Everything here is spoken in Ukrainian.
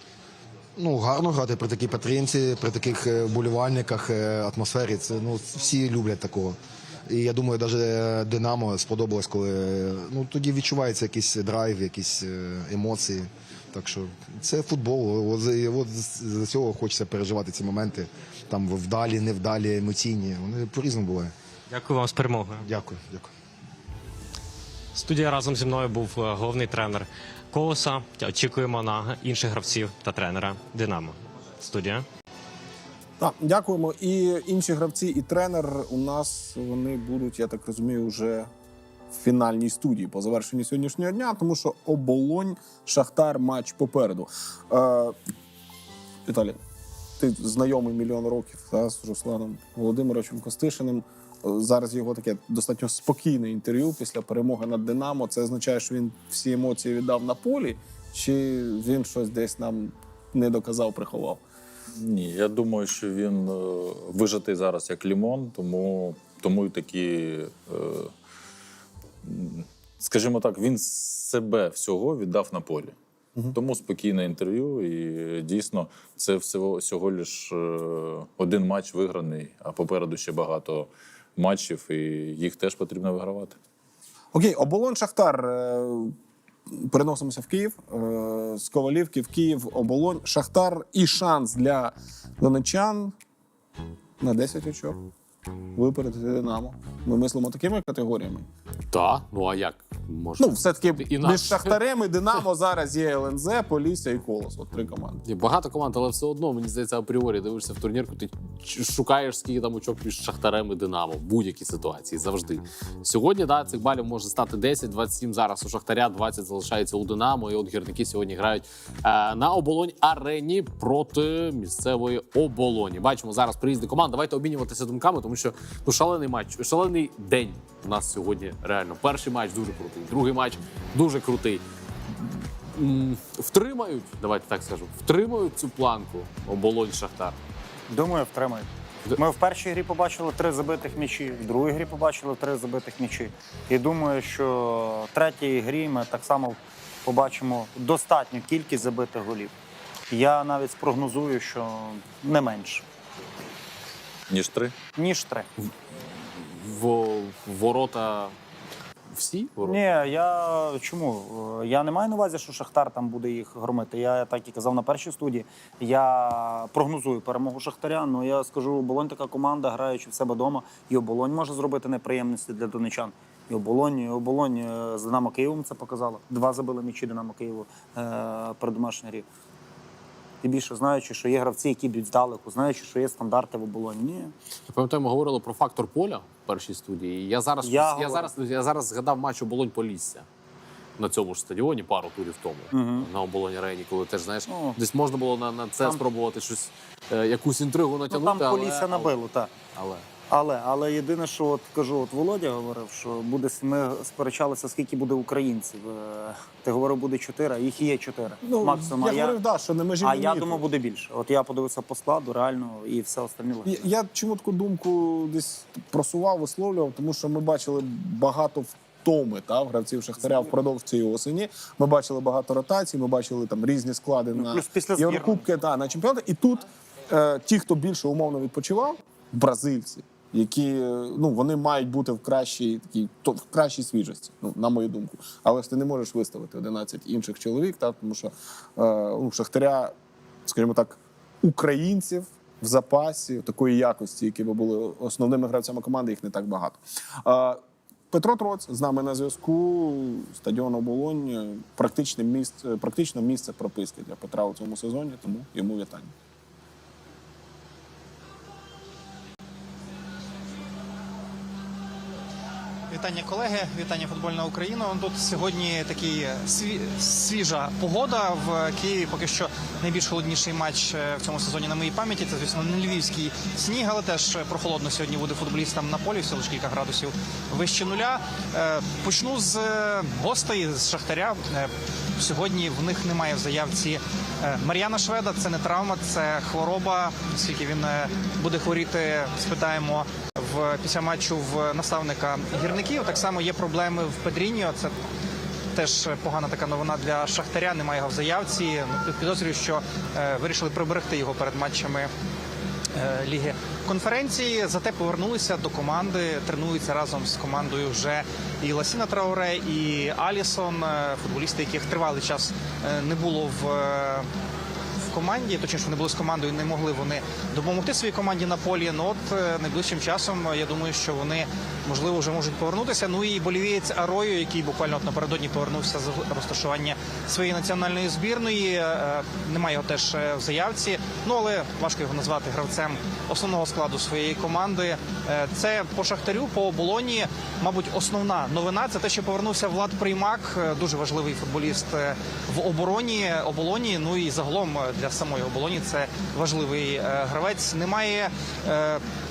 Ну, гарно грати при такій підтримці, при таких е, вболівальниках, е, атмосфері. Це ну всі люблять такого. І я думаю, навіть Динамо сподобалось, коли ну тоді відчувається якийсь драйв, якісь е, емоції. Так що це футбол. От, за- от цього хочеться переживати ці моменти. Там вдалі, невдалі, емоційні. Вони по-різному бувають. Дякую вам з перемогою. Дякую, дякую. Студія разом зі мною був головний тренер Колоса. Очікуємо на інших гравців та тренера Динамо. Студія. Так, дякуємо. І інші гравці, і тренер у нас вони будуть, я так розумію, вже в фінальній студії по завершенні сьогоднішнього дня, тому що оболонь Шахтар матч попереду. Е, Віталій, ти знайомий мільйон років та, з Русланом Володимировичем Костишиним. Зараз його таке достатньо спокійне інтерв'ю після перемоги над Динамо. Це означає, що він всі емоції віддав на полі, чи він щось десь нам не доказав, приховав. Ні, я думаю, що він е, вижатий зараз як лімон, тому, тому і такі, е, скажімо так, він себе всього віддав на полі. Тому спокійне інтерв'ю, і дійсно це всього, всього лиш е, один матч виграний, а попереду ще багато матчів, і їх теж потрібно вигравати. Окей, оболон Шахтар. Е, переносимося в Київ. Е, З Ковалівки в Київ, оболонь, Шахтар і шанс для донечан на 10 очок. Випередити Динамо. Ми мислимо такими категоріями. Так, ну а як можна? Ну, все-таки між Шахтарем і Динамо зараз є ЛНЗ, Полісся і Колос. От три команди. Є багато команд, але все одно мені здається, апріорі дивишся в турнірку. Ти шукаєш скільки там очок між Шахтарем і Динамо в будь-якій ситуації завжди. Сьогодні да, цих балів може стати 10, 27 зараз у Шахтаря, 20 залишається у Динамо. І от гірники сьогодні грають е, на оболонь арені проти місцевої оболоні. Бачимо зараз приїзди команд. Давайте обмінюватися думками, тому що ну шалений матч, шалений день у нас сьогодні. Реально, перший матч дуже крутий, другий матч дуже крутий. Втримають, давайте так скажу, втримають цю планку оболонь Шахтар. Думаю, втримають. Ми в першій грі побачили три забитих м'ячі, в другій грі побачили три забитих м'ячі. І думаю, що в третій грі ми так само побачимо достатню кількість забитих голів. Я навіть спрогнозую, що не менше, Ніж три. ніж три. В ворота всі ворота. Ні, я чому? Я не маю на увазі, що Шахтар там буде їх громити. Я так і казав на першій студії. Я прогнозую перемогу Шахтаря. але я скажу, оболонь така команда, граючи в себе вдома, і оболонь може зробити неприємності для донечан. І оболонь, і оболонь е, з Динамо Києвом це показало. Два забили м'ячі Динамо Києву е, при домашній грі. І більше знаючи, що є гравці, які б'ють здалеку, знаючи, що є стандарти в оболоні. Ні. Я пам'ятаю, ми говорили про фактор поля в першій студії. Я зараз Я я, зараз я зараз згадав матч оболонь Полісся на цьому ж стадіоні пару турів тому угу. на оболоні арені, коли теж знаєш, Ну, десь можна було на, на це там- спробувати щось, е, якусь інтригу Ну, там полісся але, набило, так. Але, Але, але єдине, що от кажу, от Володя говорив, що буде ми сперечалися, скільки буде українців. Е, Ти говорив, буде чотири, а їх є чотири. максимум. Ну, я а я, говорив, да, що не межі а я думав, буде більше. От я подивився по складу, реально, і все остальне. Я, я чому таку думку десь просував, висловлював, тому що ми бачили багато втоми та, в гравців Шахтаря впродовж цієї осені. Ми бачили багато ротацій, ми бачили там різні склади Ну, на. Єврокубки та на чемпіонаті. І тут е, ті, хто більше умовно відпочивав, бразильці. Які е, ну вони мають бути в кращій такій то в кращій свіжості, ну на мою думку. Але ж ти не можеш виставити 11 інших чоловік, так тому що е, ну, Шахтаря, скажімо так, українців в запасі такої якості, які би були основними гравцями команди, їх не так багато. Е, Петро Троц з нами на зв'язку. Стадіон Оболонь. Практичне місце, практично місце прописки для Петра у цьому сезоні, тому йому вітання. Вітання колеги, вітання футбольна Україна. Тут сьогодні такий сві- свіжа погода в Києві. Поки що найбільш холодніший матч е, в цьому сезоні на моїй пам'яті. Це звісно не львівський сніг, але теж прохолодно сьогодні буде футболістам на полі, всього лише кілька градусів вище нуля. Е, Почну з е, гостей з Шахтаря. Е, Сьогодні в них немає в заявці е, Мар'яна Шведа. Це не травма, це хвороба. Оскільки він е, буде хворіти, спитаємо після матчу в наставника гірників. Так само є проблеми в Педріньо. Це теж погана така новина для Шахтаря. Немає його в заявці. Підозрюю, що е, вирішили приберегти його перед матчами е, ліги конференції. Зате повернулися до команди, тренуються разом з командою вже і Ласіна Трауре, і Алісон, е, футболісти, яких тривалий час не було в. Команді, точніше, вони були з командою, не могли вони допомогти своїй команді на полі. Ну от е, найближчим часом е, я думаю, що вони можливо вже можуть повернутися. Ну і болівієць Арою, який буквально от напередодні повернувся з розташування своєї національної збірної. е, Немає його теж в заявці. Ну але важко його назвати гравцем основного складу своєї команди. Е, Це по шахтарю, по оболоні. Мабуть, основна новина це те, що повернувся Влад Приймак, е, дуже важливий футболіст е, в обороні оболоні. Ну і загалом для самої оболоні це важливий гравець. Немає.